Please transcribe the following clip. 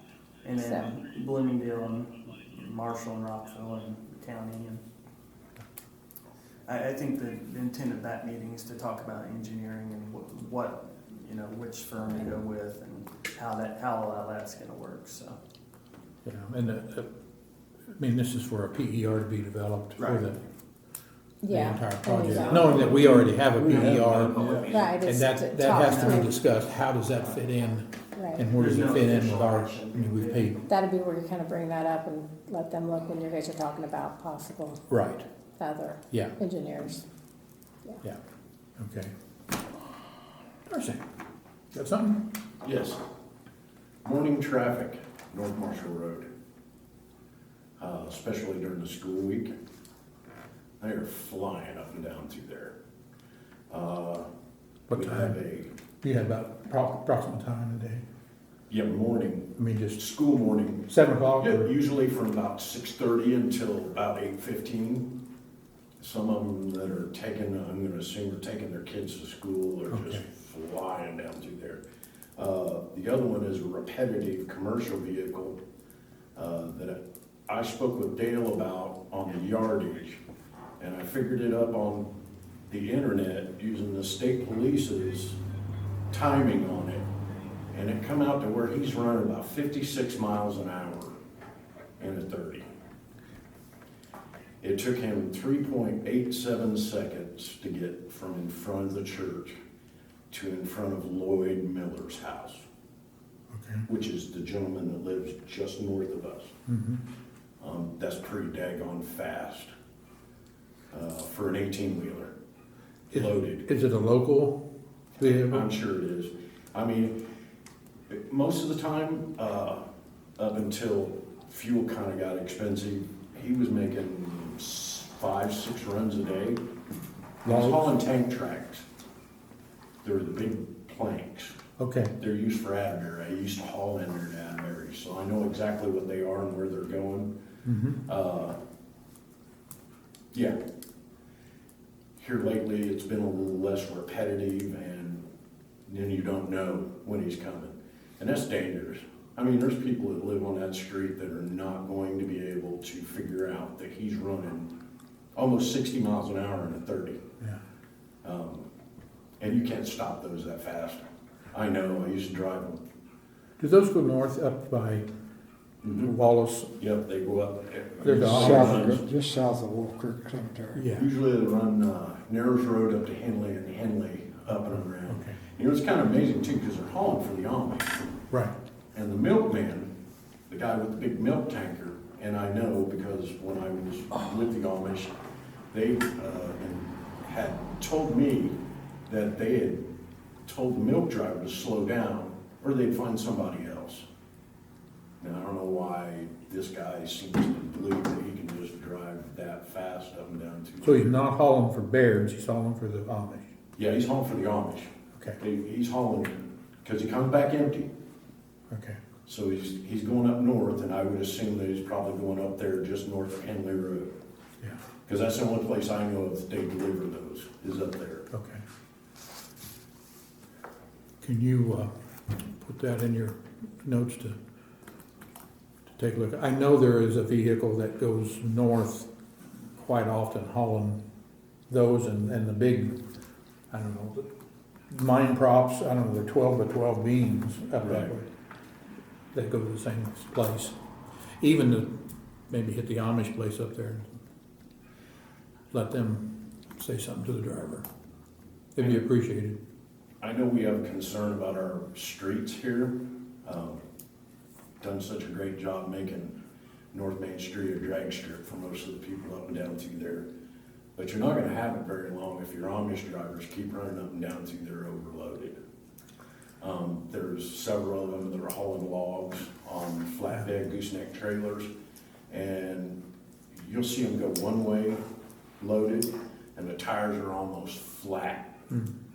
And then Bloomingdale and Marshall and Rockville and County and. I, I think the the intent of that meeting is to talk about engineering and what, what, you know, which firm to go with and how that, how all that's gonna work, so. Yeah, and, uh, uh, I mean, this is for a PER to be developed for Right. the, the Yeah. entire there you project. go. Knowing that we already have a We have PER, E one public meeting. Right, and it's to that, that talk has to be through, discussed, how does that fit in, right. and where does There's it no fit in with official our, I action. mean, we paid, That'd be where you kind of bring that up and let them look when you guys are talking about possible right, other yeah, engineers. yeah, okay. Darcy, got something? Yes. Morning traffic, North Marshall Road. Uh, especially during the school week. They are flying up and down through there. Uh, What we have time, a, do you have about pro- approximate time of the day? yeah, morning, I mean, just school morning. seven o'clock Yeah, or Usually from about six thirty until about eight fifteen. Some of them that are taking, I'm gonna assume are taking their kids to school or just Okay. flying down through there. Uh, the other one is a repetitive commercial vehicle, uh, that I spoke with Dale about on the yardage. And I figured it up on the internet using the state police's timing on it. And it come out to where he's running about fifty-six miles an hour in a thirty. It took him three point eight seven seconds to get from in front of the church to in front of Lloyd Miller's house, Okay. which is the gentleman that lives just north of us. Mhm. Um, that's pretty daggone fast, uh, for an eighteen-wheeler, Is- loaded. Is it a local vehicle? I'm sure it is. I mean, it- most of the time, uh, up until fuel kinda got expensive, he was making s- five, six runs a day. He was Logs? hauling tank tracks. They're the big planks. Okay, They're used for Adbury. I used to haul in there to Adbury, so I know exactly what they are and where they're going. mhm. Uh, Yeah. Here lately, it's been a little less repetitive and then you don't know when he's coming. And that's dangerous. I mean, there's people that live on that street that are not going to be able to figure out that he's running almost sixty miles an hour in a thirty. Yeah. Um, And you can't stop those that fast. I know, I used to drive them. Do those go north up by Wallace? Yep, they go up. Mm-hmm. They're the Just Dog south of, just south of Wolf Creek Cemetery. Yeah. Usually they run uh, Narrows Road up to Henley and Henley up and around. Okay, You know, it's kind of amazing too, because they're hauling for the Army. right. And the milkman, the guy with the big milk tanker, and I know because when I was with the Amish, they uh, had told me that they had told the milk driver to slow down, or they'd find somebody else. And I don't know why this guy seems to believe that he can just drive that fast up and down. to- So he's not hauling for Barron's, he's hauling for the Amish. Yeah, he's hauling for the Amish. Okay, He- He's hauling, because he comes back empty. okay. So he's, he's going up north, and I would assume that he's probably going up there just north of Henley Road. Yeah. Because that's the only place I know of that they deliver those, is up there. Okay. Can you, uh, put that in your notes to, to take a look? I know there is a vehicle that goes north quite often hauling those and, and the big, I don't know, the mine props, I don't know, they're twelve by twelve beams up that Right. way. That go to the same place. Even to maybe hit the Amish place up there and let them say something to the driver. It'd be appreciated. I know we have concern about our streets here. Um, Done such a great job making North Main Street a drag strip for most of the people up and down through there. But you're not gonna have it very long if your Amish drivers keep running up and down through there overloaded. Um, There's several of them that are hauling logs on flatbed gooseneck trailers. And you'll see them go one way loaded and the tires are almost flat and